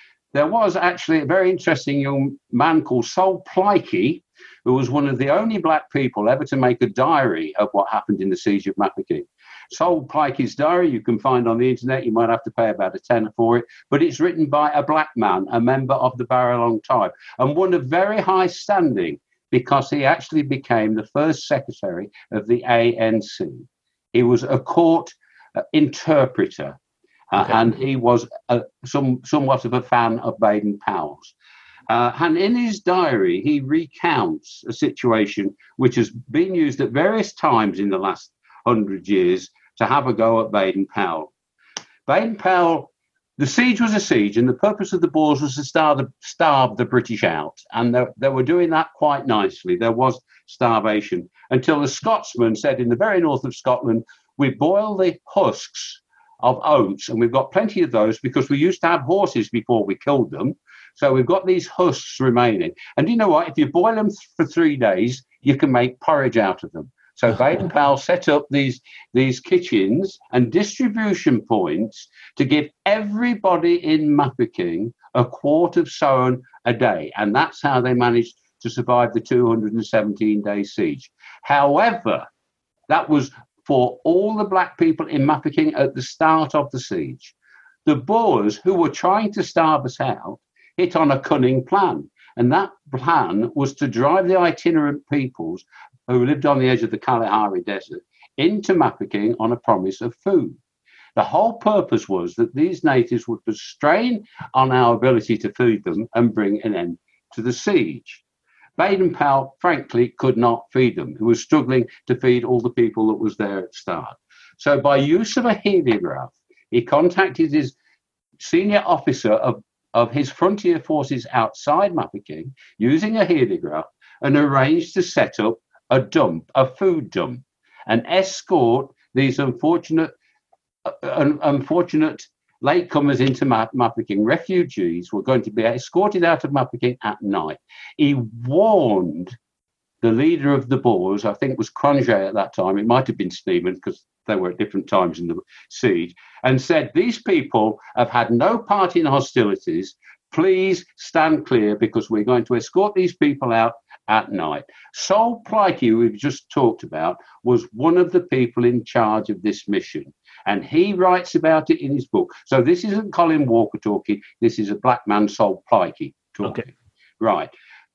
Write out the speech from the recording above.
There was actually a very interesting young man called Sol Plaatje, who was one of the only black people ever to make a diary of what happened in the siege of Mafeking. Sol Plaatje's diary you can find on the internet. You might have to pay about a tenner for it, but it's written by a black man, a member of the Barolong tribe, and one of very high standing because he actually became the first secretary of the ANC. He was a court uh, interpreter, uh, and he was uh, some somewhat of a fan of Baden Powell's. Uh, and in his diary, he recounts a situation which has been used at various times in the last hundred years to have a go at Baden Powell. Baden Powell, the siege was a siege, and the purpose of the Boers was to starve the, starve the British out. And they, they were doing that quite nicely. There was starvation until the Scotsman said in the very north of Scotland, we boil the husks of oats, and we've got plenty of those because we used to have horses before we killed them. So we've got these husks remaining. And you know what? If you boil them for three days, you can make porridge out of them. So Baden Powell set up these, these kitchens and distribution points to give everybody in Mafeking a quart of sowens a day. And that's how they managed to survive the 217 day siege. However, that was for all the black people in Mafeking at the start of the siege. The Boers, who were trying to starve us out, hit on a cunning plan. And that plan was to drive the itinerant peoples who lived on the edge of the Kalahari Desert into Mafeking on a promise of food. The whole purpose was that these natives would strain on our ability to feed them and bring an end to the siege. Baden Powell, frankly, could not feed them. He was struggling to feed all the people that was there at start. So, by use of a heliograph, he contacted his senior officer of, of his frontier forces outside Mafeking using a heliograph and arranged to set up a dump, a food dump, and escort these unfortunate, uh, unfortunate latecomers into Mafeking, refugees, were going to be escorted out of Mafeking at night. He warned the leader of the Boers, I think it was Cronje at that time, it might have been Snyman because they were at different times in the siege, and said, These people have had no part in hostilities. Please stand clear because we're going to escort these people out at night. Sol Plaatje, we've just talked about, was one of the people in charge of this mission. And he writes about it in his book. So this isn't Colin Walker talking, this is a black man, Sol Plaatje, talking. Okay. Right.